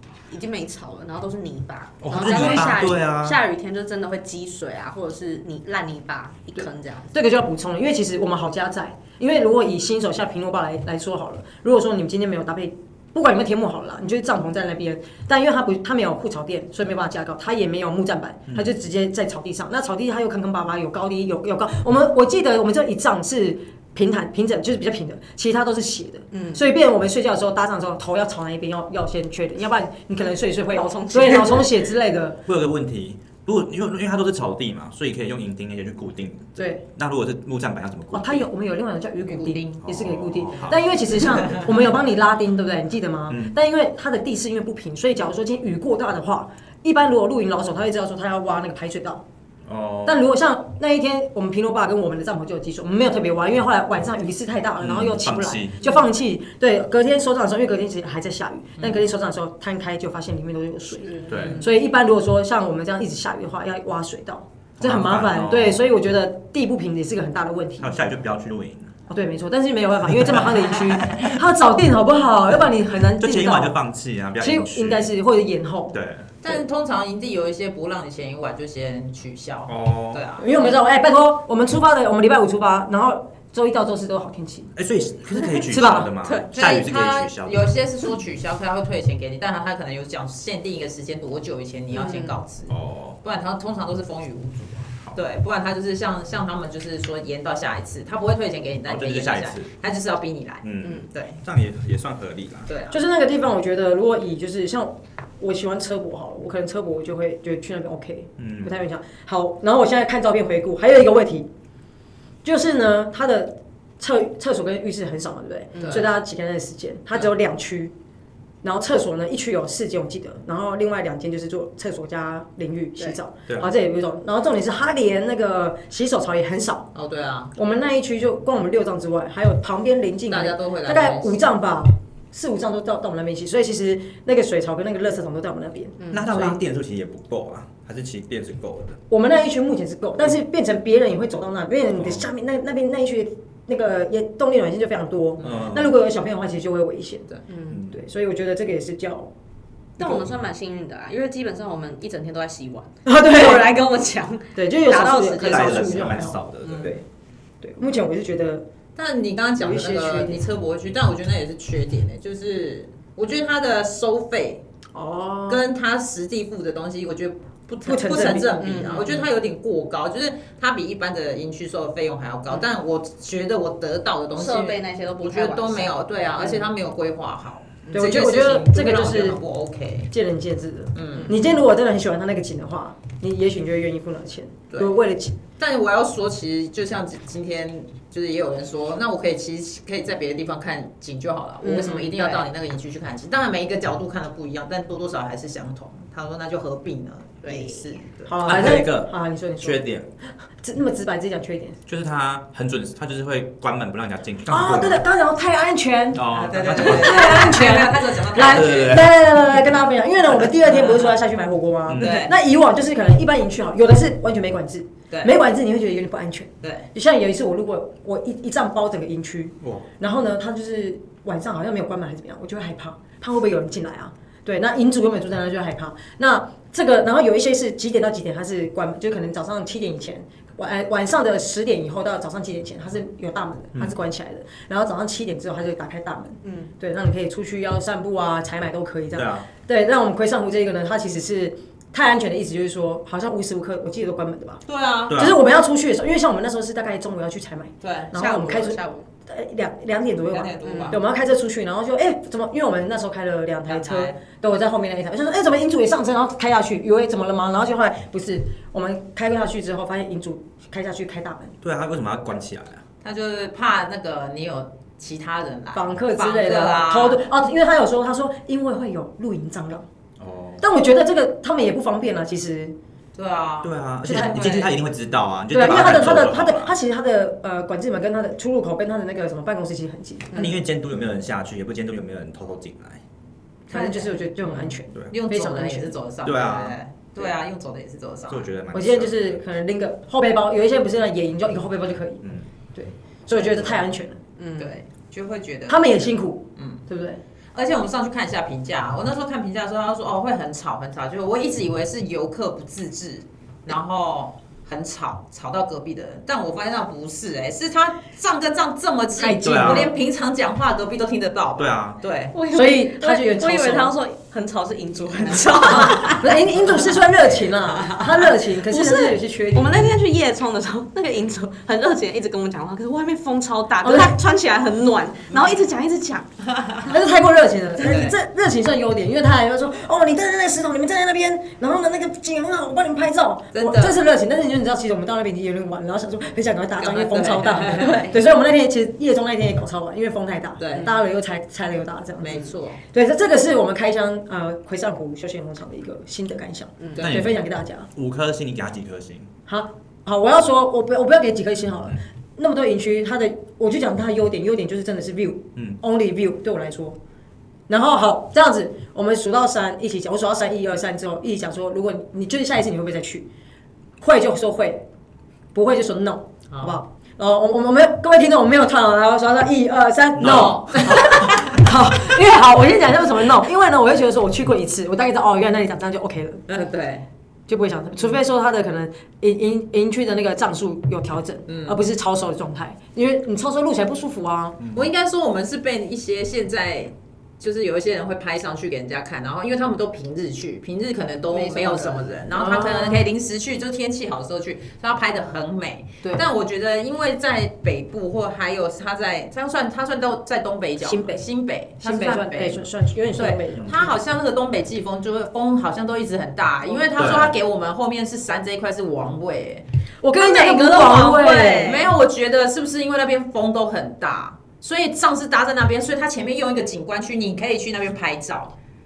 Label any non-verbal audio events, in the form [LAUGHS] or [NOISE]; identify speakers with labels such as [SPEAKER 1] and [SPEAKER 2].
[SPEAKER 1] 已经没草了，然后都是泥巴，
[SPEAKER 2] 哦
[SPEAKER 1] 然后
[SPEAKER 2] 它是
[SPEAKER 1] 加上
[SPEAKER 2] 泥巴
[SPEAKER 1] 下雨，
[SPEAKER 2] 对啊
[SPEAKER 1] 下雨天就真的会积水啊，或者是泥烂泥巴一坑这样。
[SPEAKER 3] 这个就要补充了，因为其实我们好加载，因为如果以新手下平罗坝来来说好了，如果说你们今天没有搭配，不管有没有天幕好了啦，你就是帐篷在那边，但因为它不它没有护草垫，所以没办法架高，它也没有木栈
[SPEAKER 1] 嗯
[SPEAKER 3] 板，它就直接在草地上。那草地它又坑坑巴巴，有高低，有有高。我们我记得我们这一帐是平坦平整，就是比较平的，其他都是斜的。
[SPEAKER 1] 嗯，
[SPEAKER 3] 所以变成我们睡觉的时候搭帐的时候，头要朝哪一边要要先确定，要不然你可能睡一睡会
[SPEAKER 1] 脑充血
[SPEAKER 3] 对脑充血之类的。
[SPEAKER 2] 我有个问题，如果因为因为它都是草地嘛，所以可以用银钉那些去固定。
[SPEAKER 3] 对，
[SPEAKER 2] 那如果是木栈板要怎么固
[SPEAKER 3] 哦
[SPEAKER 2] 定？，
[SPEAKER 3] 它有我们有另外一种叫鱼骨
[SPEAKER 4] 鱼骨
[SPEAKER 3] 钉
[SPEAKER 4] 钉，
[SPEAKER 3] 也是可以固定
[SPEAKER 2] 哦好。
[SPEAKER 3] 但因为其实
[SPEAKER 2] [LAUGHS]
[SPEAKER 3] 像我们有帮你拉钉，对不对？你记得吗
[SPEAKER 2] 嗯？
[SPEAKER 3] 但因为它的地势因为不平，所以假如说今天雨过大的话，一般如果露营老手他会知道说他要挖那个排水道。
[SPEAKER 2] 哦，
[SPEAKER 3] 但如果像那一天我们平头爸跟我们的帐篷就有技术，我们没有特别挖，因为后来晚上雨势太大了，然后又起不来
[SPEAKER 2] 嗯放弃，
[SPEAKER 3] 就放弃。对，隔天收帐的时候，因为隔天其实还在下雨，但隔天收帐的时候摊开就发现里面都有水。
[SPEAKER 2] 对，
[SPEAKER 3] 所以一般如果说像我们这样一直下雨的话，要挖水道，这很麻
[SPEAKER 2] 麻烦
[SPEAKER 3] 烦
[SPEAKER 2] 哦。
[SPEAKER 3] 对，所以我觉得地不平也是个很大的问题
[SPEAKER 2] 那。我下雨就不要去露营，
[SPEAKER 3] 哦，对，没错，但是没有办法，因为这么夯的营区，他要找店好不好？要不然你很难
[SPEAKER 2] 就前
[SPEAKER 3] 订
[SPEAKER 2] 一晚
[SPEAKER 3] 到
[SPEAKER 2] 就。放弃啊，不要
[SPEAKER 3] 其
[SPEAKER 2] 硬
[SPEAKER 3] 实
[SPEAKER 2] 去
[SPEAKER 3] 应该是或者延后，
[SPEAKER 2] 对
[SPEAKER 4] 但通常营地有一些不让你前一晚就先取消，
[SPEAKER 2] 哦
[SPEAKER 4] 对。啊，
[SPEAKER 3] 因为我们知道，哎，拜托，我们出发的，我们礼拜五出发，然后周一到周四都有好天气。
[SPEAKER 2] 哎、所以可是可以取
[SPEAKER 3] 是吧
[SPEAKER 2] 消的嘛？
[SPEAKER 4] 所
[SPEAKER 2] 下雨
[SPEAKER 4] 以
[SPEAKER 2] 是可
[SPEAKER 4] 他
[SPEAKER 2] 以取消的。
[SPEAKER 4] 有些是说取消，所以他会退钱给你，但他他可能有讲限定一个时间多久以前你要先告知，
[SPEAKER 2] 哦，
[SPEAKER 4] 不然他通常都是风雨无阻啊。对，不然他就是像像他们就是说延到下一次，他不会退钱给你，但
[SPEAKER 2] 哦
[SPEAKER 4] 你可
[SPEAKER 2] 这
[SPEAKER 4] 以
[SPEAKER 2] 就是
[SPEAKER 4] 延
[SPEAKER 2] 下一
[SPEAKER 4] 到下一
[SPEAKER 2] 次
[SPEAKER 4] 次，他就是要逼你来。
[SPEAKER 2] 嗯，
[SPEAKER 4] 对
[SPEAKER 2] 这样也也算合理啦。
[SPEAKER 4] 对啊，
[SPEAKER 3] 就是那个地方，我觉得如果以就是像我喜欢车博好了，我可能车博我就会就去那边 OK，
[SPEAKER 2] 嗯
[SPEAKER 3] 不太影响。好，然后我现在看照片回顾，还有一个问题，就是呢，它的厕厕所跟浴室很少嘛，对不对？
[SPEAKER 4] 对啊
[SPEAKER 3] 所以大家挤干那个时间，它只有两区，然后厕所呢一区有四间我记得，然后另外两间就是做厕所加淋浴洗澡，
[SPEAKER 2] 对
[SPEAKER 3] 然后这也有一种，然后重点是它连那个洗手槽也很少，
[SPEAKER 4] 哦对啊，
[SPEAKER 3] 我们那一区就光我们六张之外，还有旁边邻近的
[SPEAKER 4] 大家都会
[SPEAKER 3] 大
[SPEAKER 4] 来这边
[SPEAKER 3] 概五丈吧，四五丈都到到我们那边去，所以其实那个水槽跟那个垃圾桶都在我们那边。
[SPEAKER 2] 那到拉电的时候其实也不够啊，还是其实电是够的。
[SPEAKER 3] 我们那一区目前是够，但是变成别人也会走到那，因为你
[SPEAKER 4] 哦
[SPEAKER 3] 的下面那那边那一区那个也动力软件就非常多。
[SPEAKER 2] 嗯，
[SPEAKER 3] 那如果有小朋友的话，其实就会危险。
[SPEAKER 2] 嗯
[SPEAKER 3] 对，所以我觉得这个也是叫
[SPEAKER 1] 但我们算蛮幸运的啊，因为基本上我们一整天都在洗碗，
[SPEAKER 3] [LAUGHS] 啊，
[SPEAKER 1] 没有人
[SPEAKER 3] 对
[SPEAKER 1] 来跟我抢。
[SPEAKER 3] [LAUGHS] 对，就有
[SPEAKER 1] 达
[SPEAKER 3] 少
[SPEAKER 1] 到
[SPEAKER 3] 数
[SPEAKER 1] 时
[SPEAKER 3] 很
[SPEAKER 1] 间
[SPEAKER 2] 来
[SPEAKER 3] 少
[SPEAKER 2] 的
[SPEAKER 3] 数
[SPEAKER 2] 是
[SPEAKER 3] 就还
[SPEAKER 2] 蛮
[SPEAKER 3] 好。
[SPEAKER 2] 少的，
[SPEAKER 4] 嗯
[SPEAKER 2] 对。
[SPEAKER 3] 对对，目前我是觉得
[SPEAKER 4] 但你刚刚讲的那
[SPEAKER 3] 有一些缺
[SPEAKER 4] 个
[SPEAKER 3] 点
[SPEAKER 4] 你车不会去，但我觉得那也是缺点呢、就是我觉得它的收费
[SPEAKER 3] 哦，
[SPEAKER 4] 跟它实际付的东西，我觉得不
[SPEAKER 3] 不成
[SPEAKER 4] 不
[SPEAKER 3] 正
[SPEAKER 4] 成
[SPEAKER 3] 比
[SPEAKER 4] 正比
[SPEAKER 1] 嗯
[SPEAKER 4] 啊
[SPEAKER 1] 嗯。
[SPEAKER 4] 我觉得它有点过高，就是它比一般的营区收的费用还要
[SPEAKER 3] 嗯
[SPEAKER 4] 高，但我觉得我得到的东西，
[SPEAKER 1] 设备那些都不
[SPEAKER 4] 我
[SPEAKER 1] 太
[SPEAKER 4] 觉得
[SPEAKER 1] 完善
[SPEAKER 4] 都没有，对啊，
[SPEAKER 1] 嗯
[SPEAKER 4] 而且它没有规划好。
[SPEAKER 3] 对我觉得
[SPEAKER 4] 件事情
[SPEAKER 3] 我觉得这个就是
[SPEAKER 4] 让我觉得很不 OK。
[SPEAKER 3] 见仁见智的。
[SPEAKER 4] 嗯，
[SPEAKER 3] 你今天如果真的很喜欢他那个景的话，你也许你就会愿意付那个钱。
[SPEAKER 4] 对
[SPEAKER 3] 如果为了景，
[SPEAKER 4] 但是我要说，其实就像今今天，就是也有人说，那我可以其实可以在别的地方看景就好了，我
[SPEAKER 3] 嗯
[SPEAKER 4] 为什么一定要到你那个营区去看景？当然每一个角度看的不一样，但多多少少还是相同。他说那就何必呢？
[SPEAKER 1] 对
[SPEAKER 4] 也是，对
[SPEAKER 3] 好，
[SPEAKER 2] 啊
[SPEAKER 3] 反
[SPEAKER 2] 还有
[SPEAKER 3] 正
[SPEAKER 2] 一个
[SPEAKER 3] 啊，你说你说
[SPEAKER 2] 缺，点
[SPEAKER 3] 这那么直白，直接讲缺点。
[SPEAKER 2] 就是它很准时，它就是会关门不让人家进去。
[SPEAKER 3] 哦，对的，刚才讲太安全，
[SPEAKER 2] 哦，
[SPEAKER 4] 对
[SPEAKER 2] 它
[SPEAKER 4] 对
[SPEAKER 2] 就
[SPEAKER 4] 对对，
[SPEAKER 3] 太安全
[SPEAKER 4] 没有
[SPEAKER 3] 了。
[SPEAKER 4] 他只有讲到
[SPEAKER 3] 来
[SPEAKER 4] 太
[SPEAKER 2] 对对
[SPEAKER 3] 来来来来来，跟大家分享，因为呢，我们第二天不是说要下去买火锅吗？
[SPEAKER 2] 嗯
[SPEAKER 4] 对
[SPEAKER 3] 那以往就是可能一般营区好，有的是完全没管制，
[SPEAKER 4] 对
[SPEAKER 3] 没管制你会觉得有点不安全。
[SPEAKER 4] 对，
[SPEAKER 3] 就像有一次我路过，我一一站包整个营区，
[SPEAKER 2] 哇，
[SPEAKER 3] 然后呢，他就是晚上好像没有关门还是怎么样，我就会害怕，怕会不会有人进来啊？对，那营主又没有住在那，就会害怕。那这个，然后有一些是几点到几点它是关，就可能早上七点以前，晚呃晚上的十点以后到早上七点前，它是有大门的，它是关起来的。然后早上七点之后，它就打开大门，嗯，对，让你可以出去要散步啊、采买都可以这
[SPEAKER 2] 对
[SPEAKER 3] 样。
[SPEAKER 2] 啊，
[SPEAKER 3] 对，那我们龟上湖这个呢，它其实是太安全的意思，就是说好像无时无刻我记得都关门的吧。
[SPEAKER 4] 对啊，
[SPEAKER 2] 对
[SPEAKER 3] 就是
[SPEAKER 2] 啊，
[SPEAKER 3] 我们要出去的时候，因为像我们那时候是大概中午要去采买，
[SPEAKER 4] 对，
[SPEAKER 3] 然后我们开出
[SPEAKER 1] 下午
[SPEAKER 3] 呃两两点左右吧
[SPEAKER 4] 两，点多吧
[SPEAKER 3] 对，我。们要开车出去，然后就哎、怎么？因为我们那时候开了两台车
[SPEAKER 4] 两台，
[SPEAKER 3] 对，我在后面那一台，我想说哎、怎么银主也上车，然后开下去，以为怎么了吗？然后就后来不是，我们开下去之后，发现银主开下去开大门，
[SPEAKER 2] 对啊，它为什么要关起来啊？
[SPEAKER 4] 他就是怕那个你有其他人来
[SPEAKER 3] 访客之类
[SPEAKER 4] 访
[SPEAKER 3] 的
[SPEAKER 4] 客啊，
[SPEAKER 3] 偷渡哦，因为他有说他说因为会有露营蟑螂，
[SPEAKER 2] 哦，
[SPEAKER 3] 但我觉得这个他们也不方便啊，其实
[SPEAKER 4] 对啊，
[SPEAKER 2] 对啊，而
[SPEAKER 3] 就
[SPEAKER 2] 且
[SPEAKER 3] 是
[SPEAKER 2] 它你进去他一定会知道啊，你就
[SPEAKER 3] 对啊，因为他的他的
[SPEAKER 2] 把它赶走就好
[SPEAKER 3] 他的
[SPEAKER 2] 了
[SPEAKER 3] 他其实他的呃管制门跟他的出入口跟他的那个什么办公室其实很近，
[SPEAKER 2] 他宁愿监督有没有人下去，也不监督有没有人偷偷进来。
[SPEAKER 3] 反正就是我觉得就很安全。
[SPEAKER 2] 对啊，
[SPEAKER 4] 用
[SPEAKER 3] 非常
[SPEAKER 4] 走的
[SPEAKER 3] 安
[SPEAKER 4] 也
[SPEAKER 3] 全
[SPEAKER 4] 是走得上，
[SPEAKER 2] 对啊
[SPEAKER 4] 对不对，对啊，用走的也是走得上
[SPEAKER 2] 所以。我觉得蛮。
[SPEAKER 3] 我今天就是可能拎个后背包，有一些不是那野营，就一个后背包就可以，
[SPEAKER 2] 嗯，
[SPEAKER 3] 所以我觉得太安全了。
[SPEAKER 1] 嗯，
[SPEAKER 4] 对，就会觉得
[SPEAKER 3] 他们也辛苦，
[SPEAKER 4] 嗯
[SPEAKER 3] 嗯，对不对？
[SPEAKER 4] 而且我们上去看一下评价，我那时候看评价的时候，他说哦会很吵很吵，就是我一直以为是游客不自制，然后很吵，吵到隔壁的人，但我发现那不是、哎，是他站跟站这么
[SPEAKER 3] 太
[SPEAKER 4] 近，
[SPEAKER 3] 近
[SPEAKER 2] 了
[SPEAKER 4] 我连平常讲话隔壁都听得到。
[SPEAKER 2] 对啊，
[SPEAKER 4] 对，
[SPEAKER 1] 我以为
[SPEAKER 3] 所以他就有点
[SPEAKER 1] 我以
[SPEAKER 3] 抽
[SPEAKER 1] 为
[SPEAKER 3] 手
[SPEAKER 1] 他要说很吵是银主很吵。
[SPEAKER 3] [LAUGHS] 不是，银银主是算热情啦，他热情，可是人是有些缺点。
[SPEAKER 1] 我们那天去夜冲的时候，那个银主很热情，一直跟我们讲话，可是外面风超
[SPEAKER 3] 哦
[SPEAKER 1] 大，可是他穿起来很暖，然后一直讲一直讲，
[SPEAKER 3] 他是太过热情了，
[SPEAKER 4] 对
[SPEAKER 3] 这热情算优点，因为他还会说哦，你站在那个石头，你们站在那边，然后呢那个景很好，我帮你们拍照，
[SPEAKER 4] 真的
[SPEAKER 3] 我这是热情。但是你就你知道，其实我们到那边已经有点晚，然后
[SPEAKER 4] [LAUGHS]
[SPEAKER 3] 想说很想赶快打仗，因为风超大
[SPEAKER 4] 对，
[SPEAKER 3] [LAUGHS]
[SPEAKER 1] 对
[SPEAKER 3] 对，所以我们那天其实夜中那天也搞超晚，因为风太大，
[SPEAKER 4] 对
[SPEAKER 3] 搭了又拆，拆了又搭这样子。
[SPEAKER 4] 没错，
[SPEAKER 3] 对，这这个是我们开箱呃葵扇湖休闲农场的一个新的感想，嗯，
[SPEAKER 2] 那
[SPEAKER 3] 对，
[SPEAKER 2] 你
[SPEAKER 3] 分享给大家。
[SPEAKER 2] 五颗星，你给他几颗星？
[SPEAKER 3] 好，好，我要说，我不我不要给几颗星好了。那么多营区，它的我就讲它的优点，优点就是真的是 view，
[SPEAKER 2] 嗯
[SPEAKER 3] ，only view 对我来说。然后好，这样子，我们数到三一起讲，我数到三一二三之后一起讲说，如果你就是下一次你会不会再去？会就说会，不会就说 no，好不好？然后我我我们各位听众，我们没有串哦，然后数到一二三 no。好，因为好，我先讲一下为什么 no，因为呢，我会觉得说我去过一次，我大概知道哦，原来那里长这样就 OK 了。
[SPEAKER 4] 嗯，对，
[SPEAKER 3] 就不会想，除非说他的可能营营营区的那个账数有调整，
[SPEAKER 4] 嗯
[SPEAKER 3] 而不是超收的状态，因为你超收录起来不舒服啊。
[SPEAKER 4] 我应该说我们是被一些现在。就是有一些人会拍上去给人家看，然后因为他们都平日去，平日可能都
[SPEAKER 1] 没什么
[SPEAKER 4] 没有什么人，然后他可能可以临时去，就天气好的时候去，所以他拍的很
[SPEAKER 3] 哦
[SPEAKER 4] 美。
[SPEAKER 3] 对
[SPEAKER 4] 但我觉得因为在北部或还有他在，他算他算到在东北角嘛，
[SPEAKER 3] 新北
[SPEAKER 4] 新北，他
[SPEAKER 3] 新北算哎
[SPEAKER 4] 北
[SPEAKER 3] 算算有点算北
[SPEAKER 4] 对，它好像那个东北季风，就会风好像都一直很大，因为他说
[SPEAKER 2] 对
[SPEAKER 4] 他给我们后面是山这一块是王位，
[SPEAKER 3] 我跟你
[SPEAKER 1] 他
[SPEAKER 3] 讲，
[SPEAKER 1] 每个都
[SPEAKER 3] 王
[SPEAKER 1] 王
[SPEAKER 3] 位
[SPEAKER 1] 位，
[SPEAKER 4] 没有，我觉得是不是因为那边风都很大，所以上次搭在那边，所以它前面用一个景观区，你可以去那边拍照，